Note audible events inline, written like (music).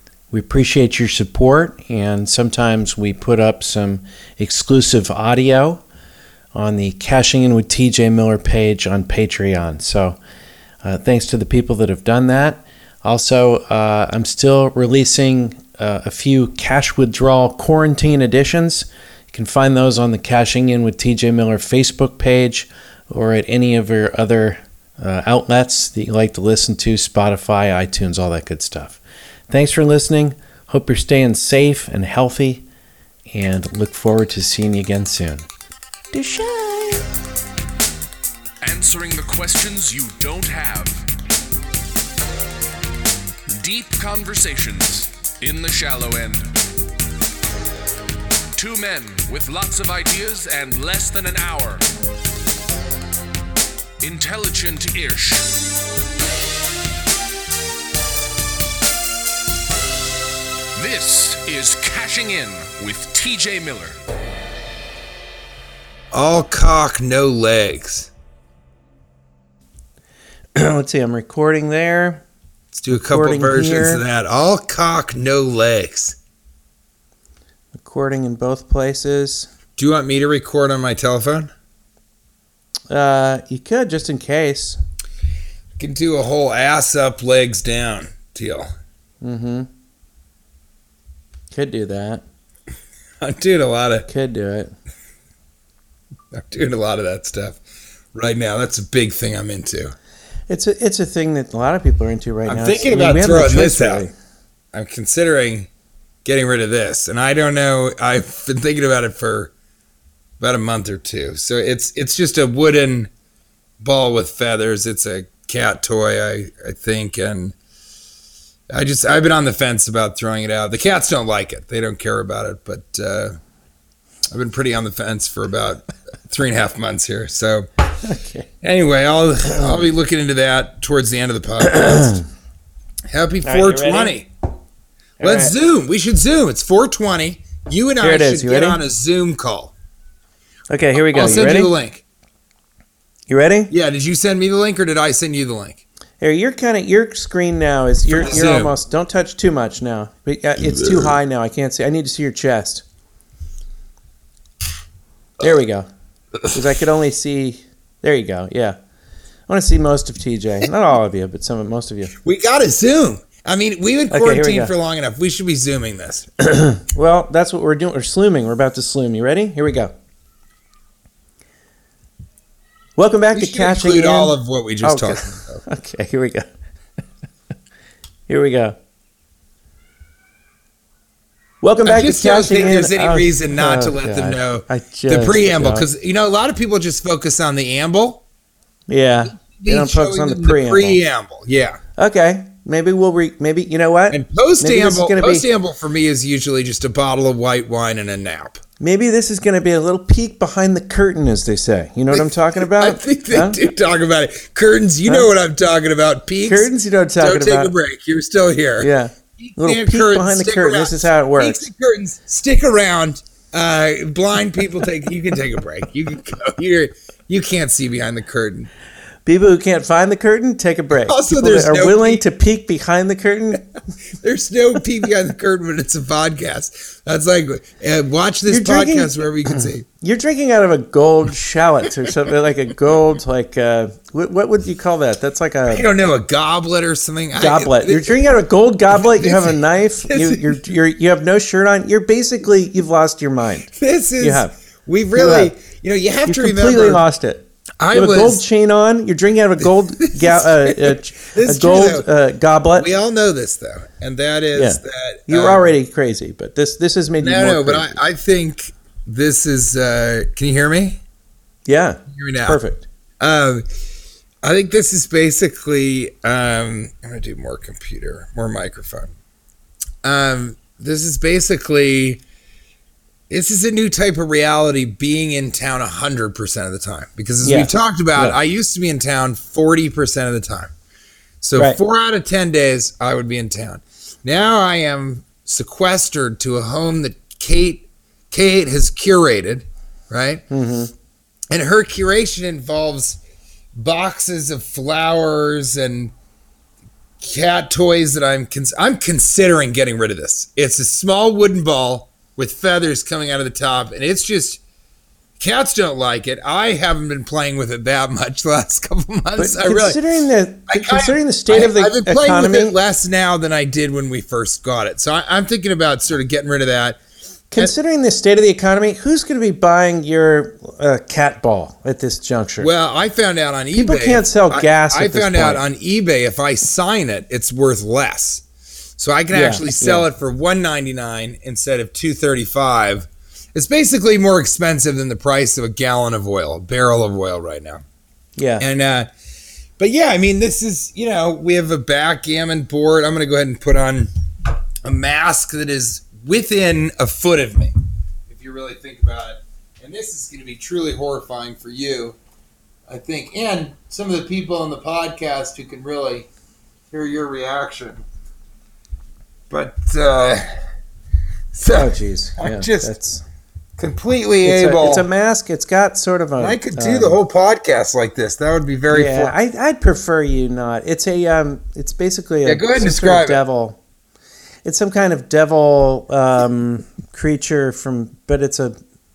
we appreciate your support, and sometimes we put up some exclusive audio on the Cashing In with TJ Miller page on Patreon. So, uh, thanks to the people that have done that. Also, uh, I'm still releasing uh, a few cash withdrawal quarantine editions. You can find those on the Cashing In with TJ Miller Facebook page or at any of your other uh, outlets that you like to listen to Spotify, iTunes, all that good stuff. Thanks for listening. Hope you're staying safe and healthy, and look forward to seeing you again soon. Answering the questions you don't have. Deep conversations in the shallow end. Two men with lots of ideas and less than an hour. Intelligent ish. This is Cashing In with TJ Miller. All cock, no legs. (clears throat) Let's see, I'm recording there. Let's do a couple Recording versions here. of that. All cock, no legs. Recording in both places. Do you want me to record on my telephone? Uh, you could just in case. I can do a whole ass up, legs down deal. Mm-hmm. Could do that. (laughs) I'm doing a lot of Could do it. (laughs) I'm doing a lot of that stuff right now. That's a big thing I'm into. It's a it's a thing that a lot of people are into right now. I'm now. thinking It's- I mean, about have no throwing this choice, out. really. I'm considering getting rid of this, and I don't know. I've been thinking about it for about a month or two. So it's it's just a wooden ball with feathers. It's a cat toy, I I think, and I just I've been on the fence about throwing it out. The cats don't like it; they don't care about it. But uh, I've been pretty on the fence for about (laughs) three and a half months here. So Okay. anyway, I'll I'll be looking into that towards the end of the podcast. (clears throat) Happy All right, you ready? 420. Let's right. zoom. We should zoom. It's 420. You and Here I is. should You get ready? on a Zoom call. Okay, here we go. I'll You send ready? you the link. You ready? Yeah, did you send me the link or did I send you the link? Here, you're kind of your screen now is you're you're almost don't touch too much now. But, uh, It's too high now. I can't see. I need to see your chest. There we go. (laughs) Because I could only see. There you go. Yeah, I want to see most of TJ. Not all of you, but some of most of you. We got to Zoom. I mean, we've been Okay, we quarantined for long enough. We should be Zooming this. (clears throat) Well, that's what we're doing. We're slooming. We're about to sloom. You ready? Here we go. Welcome back We to Cashing include In. all of what we just Okay. talked about. (laughs) Okay, here we go. (laughs) here we go. Welcome I back to just don't Cashing think In. there's any Oh, reason not to oh, let them know I the preamble because you know a lot of people just focus on the amble. yeah, they don't focus on the preamble. preamble. Yeah. okay, maybe we'll re- maybe you know what? And post amble, post amble for me is usually just a bottle of white wine and a nap. Maybe this is going to be a little peek behind the curtain, as they say. You know what I'm talking (laughs) about? I think they Huh? do talk about it. Curtains, you Huh? know what I'm talking about. Peaks. Curtains, you know what I'm talking Don't talking take a break. You're still here. Yeah, Peaks little peek curtains, behind the curtain. around. This is how it works. Peaks and curtains, stick around. Uh, blind people take. You can take a break. You can go. (laughs) You're. You can't see behind the curtain. People who can't find the curtain, take a break. Also, People there's are no willing peek- to peek behind the curtain. (laughs) There's no peek behind the curtain when it's a podcast. That's like uh, watch this You're drinking- podcast wherever you can see. You're drinking out of a gold shallot or something like a gold, like uh, what, what would you call that? That's like I a don't know a goblet or something. I- goblet. You're drinking out of a gold goblet. You have a knife. (laughs) You, you're, you're you have no shirt on. You're basically you've lost your mind. This is. You have. We really. have. You know, you have You to completely remember. lost it. I You have a gold chain on. You're drinking out of a gold (laughs) ga- uh, uh, This a gold uh, goblet. We all know this though, and that is Yeah. that You're uh, already crazy, but this this has made you No, more no, but. I, I think this is. Uh, can you hear me? yeah, Hear me now. perfect. Um, I think this is basically. Um, I'm gonna do more computer, more microphone. Um, this is basically. This is a new type of reality being in town 100% of the time. Because as Yeah. we've talked about, Yeah. I used to be in town 40% of the time. So Right. four out of 10 days, I would be in town. Now I am sequestered to a home that Kate Kate has curated, right? hmm and her curation involves boxes of flowers and cat toys that I'm cons- I'm considering getting rid of this. It's a small wooden ball with feathers coming out of the top, and it's just cats don't like it. I haven't been playing with it that much the last (laughs) couple months. But I really considering the I considering of- the state I- of the I've been playing economy, with it less now than I did when we first got it. So I, I'm thinking about sort of getting rid of that. considering the state of the economy, who's going to be buying your uh, cat ball at this juncture? Well, I found out on People eBay. can't sell gas I, found out on eBay if I sign it, it's worth less. So I can Yeah, actually sell yeah. it for one ninety nine instead of two thirty five. It's basically more expensive than the price of a gallon of oil, a barrel of oil right now. yeah, And uh but yeah, I mean this is you know, we have a backgammon board. I'm gonna go ahead and put on a mask that is within a foot of me, if you really think about it. And this is gonna be truly horrifying for you, I think, and some of the people on the podcast who can really hear your reaction. But uh so oh jeez, I'm yeah, just that's completely it's able a, it's a mask. It's got sort of a. I could do um, the whole podcast like this. That would be very Yeah, fun. I, I'd prefer you not. It's a um, it's basically a Yeah, go ahead and some sort of describe it. devil. It's some kind of devil um, creature from, but it's a,